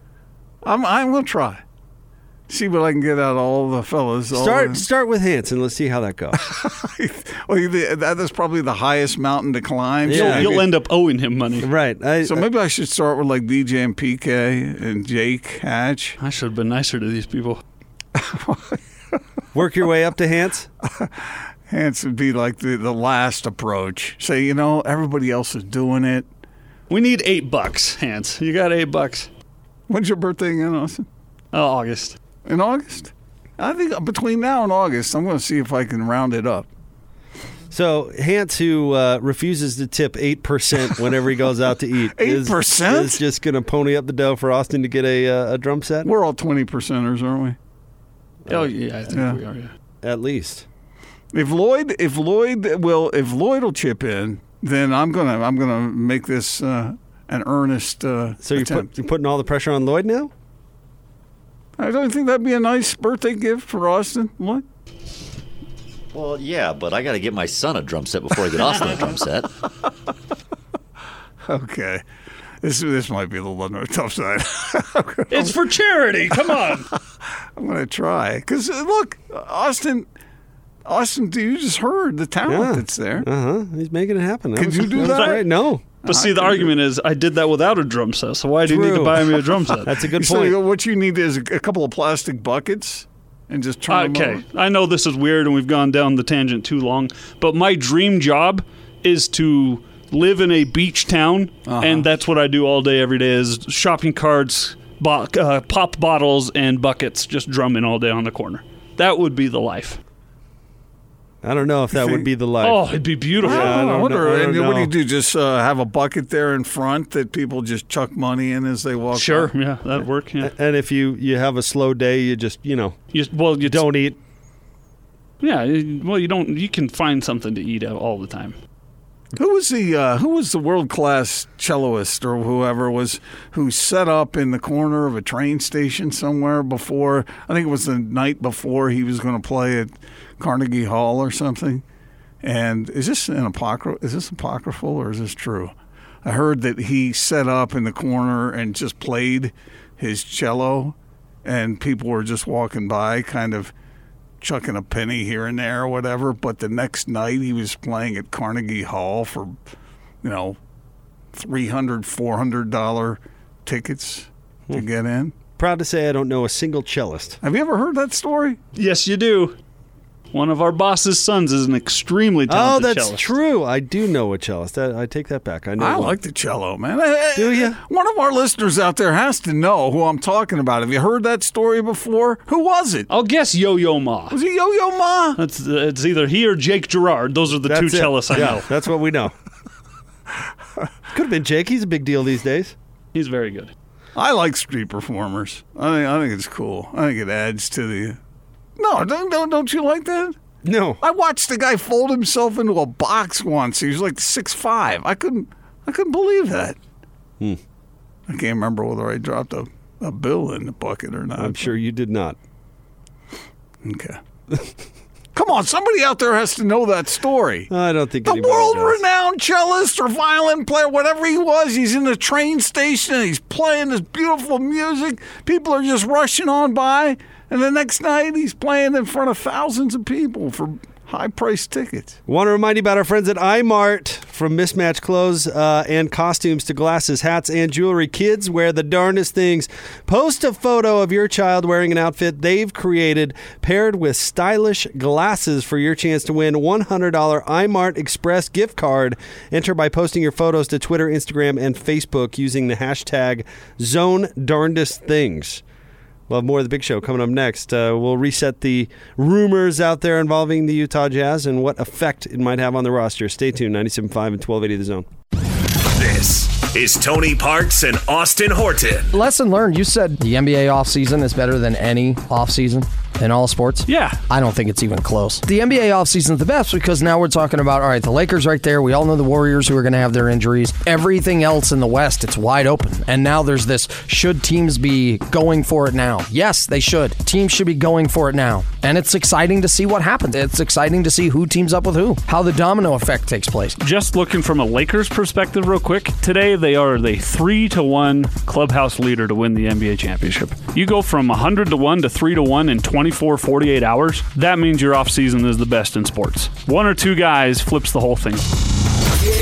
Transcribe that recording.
I'm I'm going to try. See what I can get out of all the fellas. start the- start with Hanson. Let's see how that goes. well, that is probably the highest mountain to climb. Yeah. So You'll, you'll end up owing him money. right. I, so maybe I should start with like DJ and PK and Jake Hatch. I should have been nicer to these people. work your way up to Hans. Hans would be like the, the last approach. Say, you know, everybody else is doing it. We need eight bucks, Hans. You got eight bucks. When's your birthday again, Austin? Oh, August. In August? I think between now and August, I'm going to see if I can round it up. So Hans, who uh, refuses to tip eight percent whenever he goes out to eat, is- 8%? is just going to pony up the dough for Austin to get a uh, a drum set. We're all 20 percenters, aren't we? Oh, yeah, I think Yeah. we are, yeah. At least. If Lloyd, if Lloyd will, if Lloyd will chip in, then I'm gonna, I'm gonna make this uh, an earnest uh, So you're, attempt. put, you're putting all the pressure on Lloyd now. I don't think that'd be a nice birthday gift for Austin. What? Well, yeah, but I got to get my son a drum set before I get Austin a drum set. Okay, this this might be a little on the tough side. It's for charity. Come on. I'm gonna try because look, Austin, Austin, you just heard the talent Yeah. that's there. Uh huh. He's making it happen. That Could was- you do was that? Right? No. But see, the argument is I did that without a drum set, so why do you need to buy me a drum set? That's a good point. you- what you need is a, a couple of plastic buckets and just turn them Okay, over. I know this is weird and we've gone down the tangent too long, but my dream job is to live in a beach town, Uh-huh. and that's what I do all day, every day is shopping carts, bo- uh, pop bottles, and buckets, just drumming all day on the corner. That would be the life. I don't know if that would be the life. Oh, it'd be beautiful. Yeah, I don't wonder, know- I and don't what do you do? Just uh, have a bucket there in front that people just chuck money in as they walk. Sure, by? yeah, that'd work. Yeah, And if you you have a slow day, you just you know you, well, you don't eat. Yeah, well, you don't. You can find something to eat all the time. Who was the uh, Who was the world class celloist or whoever was who set up in the corner of a train station somewhere before? I think it was the night before he was going to play at Carnegie Hall or something. And is this an apocryphal? Is this apocryphal or is this true? I heard that he set up in the corner and just played his cello, and people were just walking by, kind of chucking a penny here and there or whatever. But the next night he was playing at Carnegie Hall for, you know, three hundred, four hundred dollar tickets to hmm. get in. Proud to say I don't know a single cellist. Have you ever heard that story? Yes, you do. One of our boss's sons is an extremely talented Oh, that's cellist. true. I do know a cellist. That, I take that back. I know. I one. like the cello, man. Do you? One of our listeners out there has to know who I'm talking about. Have you heard that story before? Who was it? I'll guess Yo Yo Ma. Was it Yo Yo Ma? That's uh, it's either he or Jake Gerard. Those are the two That's it. cellists I yeah, know. that's what we know. Could have been Jake. He's a big deal these days. He's very good. I like street performers. I think I think it's cool. I think it adds to the. No, don't don't, don't you like that? No. I watched the guy fold himself into a box once. He was like six five. I couldn't I couldn't believe that. Hmm. I can't remember whether I dropped a, a bill in the bucket or not. I'm sure you did not. Okay. Come on, somebody out there has to know that story. I don't think The anybody world does. renowned cellist or violin player, whatever he was, he's in the train station and he's playing this beautiful music. People are just rushing on by. And the next night he's playing in front of thousands of people for high priced tickets. Want to remind you about our friends at Eyemart from mismatched clothes uh, and costumes to glasses, hats, and jewelry. Kids wear the darndest things. Post a photo of your child wearing an outfit they've created, paired with stylish glasses for your chance to win $100 Eyemart Express gift card. Enter by posting your photos to Twitter, Instagram, and Facebook using the hashtag Zone Darndest Things. We'll have more of the big show coming up next. Uh, we'll reset the rumors out there involving the Utah Jazz and what effect it might have on the roster. Stay tuned, 97.5 and 1280 The Zone. This is Tony Parks and Austin Horton. Lesson learned. You said the NBA offseason is better than any offseason in all sports. Yeah. I don't think it's even close. The NBA offseason is the best because now we're talking about, all right, the Lakers right there. We all know the Warriors who are going to have their injuries. Everything else in the West, it's wide open. And now there's this should teams be going for it now? Yes, they should. Teams should be going for it now. And it's exciting to see what happens. It's exciting to see who teams up with who, how the domino effect takes place. Just looking from a Lakers perspective, real quick. Today they are the three to one clubhouse leader to win the NBA championship. You go from 100 to one to three to one in 24, 48 hours. That means your off season is the best in sports. One or two guys flips the whole thing.